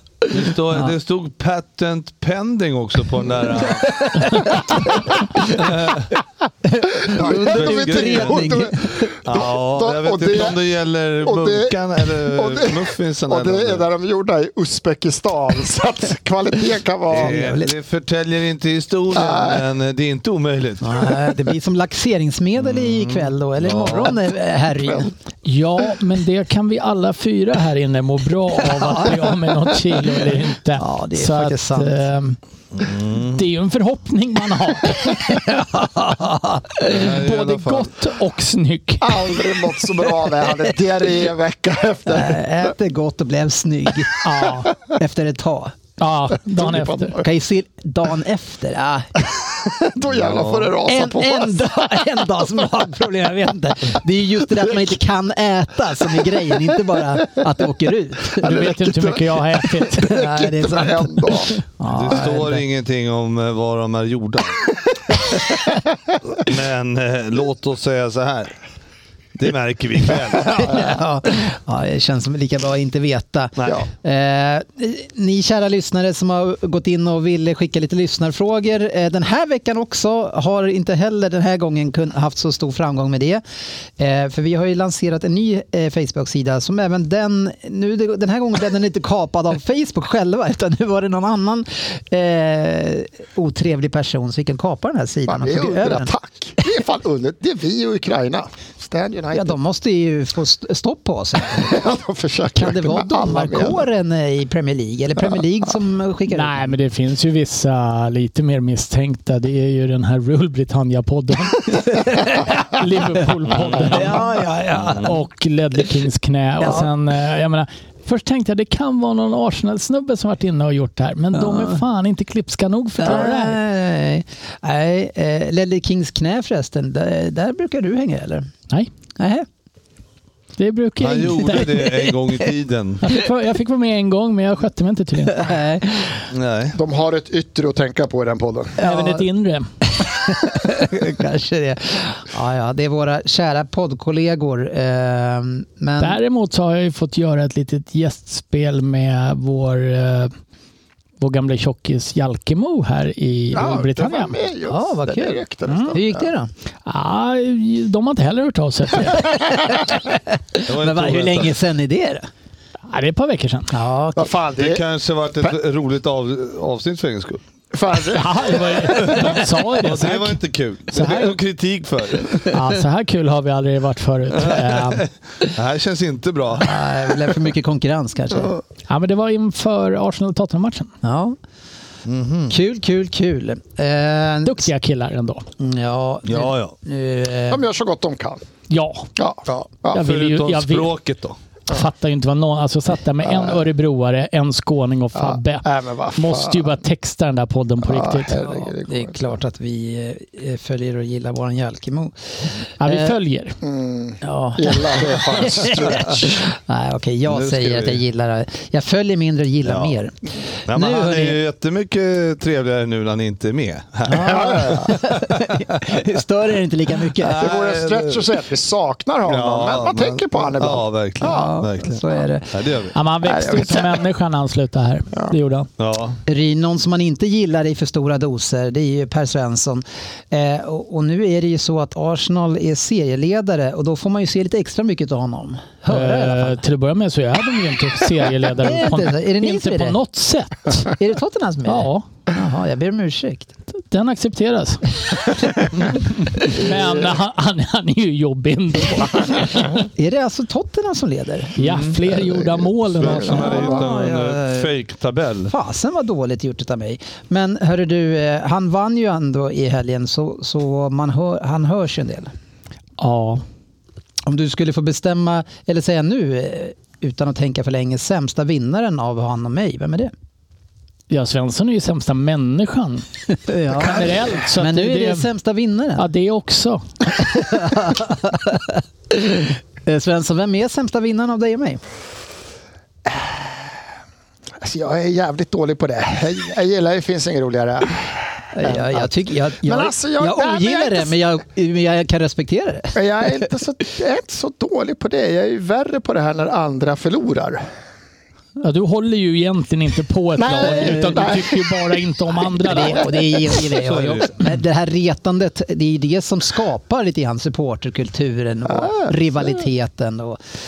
Det stod, det stod patent pending också på den där. De är inte- Utredning. och de- ja, jag vet och det- inte om det gäller och det- bunkarna och det- eller muffinsen. Och det eller- är där de är gjorda i Uzbekistan. Så att kvaliteten kan vara... det, det förtäljer inte historien, men det är inte omöjligt. Nej, Det blir som laxeringsmedel Mm. ikväll då, eller imorgon, eh, Harry. Ja, men det kan vi alla fyra här inne må bra av att bli av med något kilo eller inte. Ja, det är faktiskt sant. Mm. ehm, Det är ju en förhoppning man har. i alla Både fall. gott och snygg. Aldrig mått så bra när jag hade diarré en vecka efter. Eh, Äter gott och blev snygg Ja, efter ett tag. ja dagen efter. Kan ju se dagen efter. Ah, Då jävlar får det rasa en, på en, oss. dag, en dag som magproblem, jag vet inte. Det är just det där att man inte kan äta som är grejen, inte bara att det åker ut. Du vet ju inte hur mycket jag har ätit. Nej, det är sant. En dag. Ja, Det står det- ingenting om eh, vad de är gjorda. Men eh, låt oss säga så här. Det märker vi ikväll. Ja, ja, det känns som lika bra att inte veta. Nej. Ja. Eh, ni kära lyssnare som har gått in och vill skicka lite lyssnarfrågor. Eh, den här veckan också har inte heller den här gången kun, haft så stor framgång med det. Eh, för vi har ju lanserat en ny eh, Facebook-sida som även den, nu, den här gången blev den inte kapad av Facebook själva utan nu var det någon annan eh, otrevlig person som fick en kapa den här sidan Fan, och det är tog över under den. attack. Det är fan under. Det är vi och Ukraina. Stand United. Ja, de måste ju få st- stopp på sig. de försöker Kan det vara med alla medel. domarkåren i Premier League? Eller Premier League som skickar ut? Nej, men det finns ju vissa lite mer misstänkta. Det är ju den här Rule Britannia-podden. Liverpool-podden. Ja, ja, ja. och ledde Kings knä. Ja. Och sen, eh, jag menar, först tänkte jag det kan vara någon Arsenal-snubbe som varit inne och gjort det här, men de är fan inte klipska nog för att göra det här. Nej, nej, eh, Ledley Kings knä förresten, där, där brukar du hänga eller? Nej, Nej. det brukar jag Han gjorde inte. det en gång i tiden. Jag fick, vara- jag fick vara med en gång, men jag skötte mig inte tydligen. Nej. Nej. De har ett yttre att tänka på i den podden. Även ett inre. Kanske det. Ja, ja, det är våra kära poddkollegor. eh, Men Däremot så har jag ju fått göra ett litet gästspel med vår, eh, vår gamla tjockis Jalkemo här i Ja, det var Britannia. med just. Ja, vad Det kul. Mm, räckte nästan. hur gick det då? Ah, de har inte heller hört av sig. efter det. Det var Men va, inte hur oväntat. länge sedan är det då? Ah, det är ett par veckor sedan. Ja, Vad fan, det Det är kanske varit ett roligt av, avsnitt för egen skull. Alltså, Färre. Aha, det var, de sa ju det. Så det här, var inte kul. så Så här- här... Det är kritik för det. ja, så här kul har vi aldrig varit förut. Eh, Det här känns inte bra. Nej, det är för mycket konkurrens kanske. Ja, men det var inför Arsenal-Tottenham-matchen. Ja. Mhm. Kul, kul, kul. Eh, Duktiga killar ändå. Ja, Ja, ja. nu, eh, De gör så gott de kan. Ja, Ja. Ja. jag vill ju, Förutom jag vill, språket då. fattar ju inte vad någon... Alltså satt där med en örebroare, en skåning och Fabbe. Nej, men vad fan. Måste ju bara texta den där podden på riktigt. herregud. ja, det går det är inte. klart att vi eh, följer och gillar våran Jalkemo. Ja, vi Eh, följer. Ja. Gilla, det är fan stretch. Nej, okej, jag Nu ska säger vi- att jag gillar Jag följer mindre och gillar Ja. mer. Nej, men Nu, han är hörni. ju jättemycket trevligare nu när han inte är med. Här. Stör er inte lika mycket. Det vore en stretch att säga att vi saknar honom, men man tänker på honom ibland. Ja, verkligen. Ja, verkligen. så är det. Ja, det gör vi. Ja, men han växte ut som människa när han slutade här. Det gjorde han. Ja. Ry, någon som man inte gillar i för stora doser, det är ju Per Svensson. Eh, och, och nu är det ju så att Arsenal är serieledare och då får man ju se lite extra mycket av honom. Höra i alla fall. Eh, till att börja med så är de ju inte serieledare. Är det inte så? Är det ni som är inte på det? något sätt. Är det Tottenham som är Ja, det? Jaha, jag ber om ursäkt. den accepteras. Men han, han, han är ju jobbig ändå. Är det alltså Tottenham som leder? Ja, fler gjorda mål än Svensson Arsenal. hade gjort en Ja, ja, ja. eh, fake-tabell. Fasen vad dåligt gjort av mig. Men hörru du, eh, han vann ju ändå i helgen så, så man hör, han hörs ju en del. Ja, Om du skulle få bestämma, eller säga nu eh, utan att tänka för länge, sämsta vinnaren av han och mig, vem är det? ja, Svensson är ju sämsta människan generellt. Så Men att nu är det sämsta vinnaren. Ja, det också. Eh, Svensson, vem är sämsta vinnaren av dig och mig? Alltså, jag är jävligt dålig på det. Jag, jag gillar det, finns inget roligare. Eh, Jag, jag, tycker, jag, jag, alltså, jag- nej, jag men ogillar jag är det, inte- men jag, men jag kan respektera det. Men Jag är, inte så, jag är inte så dålig på det. Jag är ju värre på det här när andra förlorar. Ja, du håller ju egentligen inte på ett Nej, lag, utan du nej. tycker ju bara inte om andra lag. Och det gillar Så är jag. det ju. jag. Men det här retandet, det är ju det som skapar lite grann supporterkulturen och rivaliteten. Och,